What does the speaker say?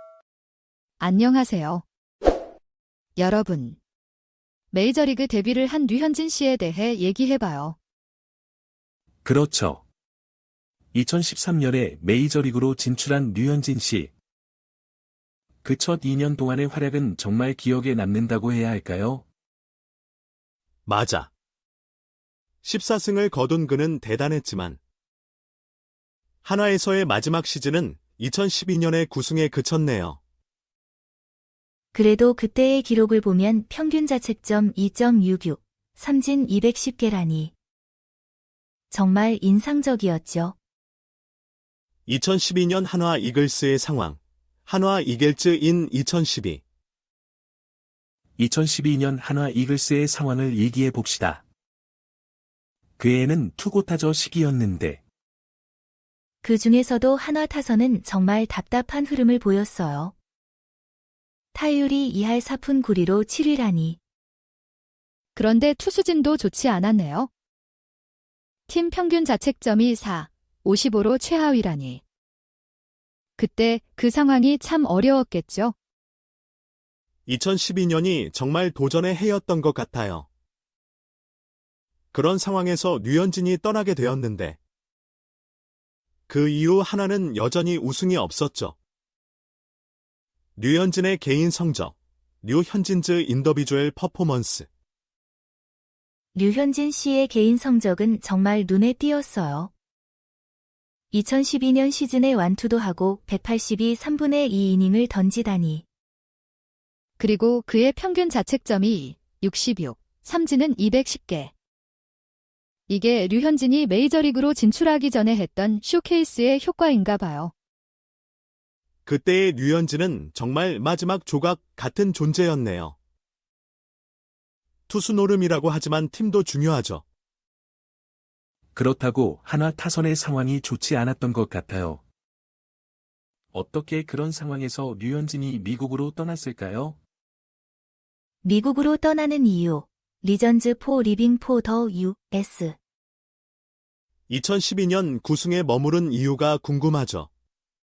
안녕하세요. 여러분. 메이저리그 데뷔를 한 류현진 씨에 대해 얘기해봐요. 그렇죠. 2013년에 메이저리그로 진출한 류현진 씨. 그 첫 2년 동안의 활약은 정말 기억에 남는다고 해야 할까요? 맞아. 14승을 거둔 그는 대단했지만 한화에서의 마지막 시즌은 2012년의 9승에 그쳤네요. 그래도 그때의 기록을 보면 평균 자책점 2.66, 삼진 210개라니. 정말 인상적이었죠. 2012년 한화 이글스의 상황. 한화 이겔즈 인 2012. 2012년 한화 이글스의 상황을 얘기해 봅시다. 그 해는 투고타저 시기였는데 그 중에서도 한화 타선은 정말 답답한 흐름을 보였어요. 타율이 2할 4푼 9리로 7위라니. 그런데 투수진도 좋지 않았네요. 팀 평균 자책점이 4, 55로 최하위라니. 그때 그 상황이 참 어려웠겠죠. 2012년이 정말 도전의 해였던 것 같아요. 그런 상황에서 류현진이 떠나게 되었는데 그 이후 하나는 여전히 우승이 없었죠. 류현진의 개인 성적, 류현진즈 인더비주얼 퍼포먼스. 류현진 씨의 개인 성적은 정말 눈에 띄었어요. 2012년 시즌에 완투도 하고 182 3분의 2 이닝을 던지다니. 그리고 그의 평균 자책점이 66, 삼진은 210개. 이게 류현진이 메이저리그로 진출하기 전에 했던 쇼케이스의 효과인가 봐요. 그때의 류현진은 정말 마지막 조각 같은 존재였네요. 투수 노름이라고 하지만 팀도 중요하죠. 그렇다고 한화 타선의 상황이 좋지 않았던 것 같아요. 어떻게 그런 상황에서 류현진이 미국으로 떠났을까요? 미국으로 떠나는 이유. 리전즈 4 리빙 4더 US. 2012년 9승에 머무른 이유가 궁금하죠.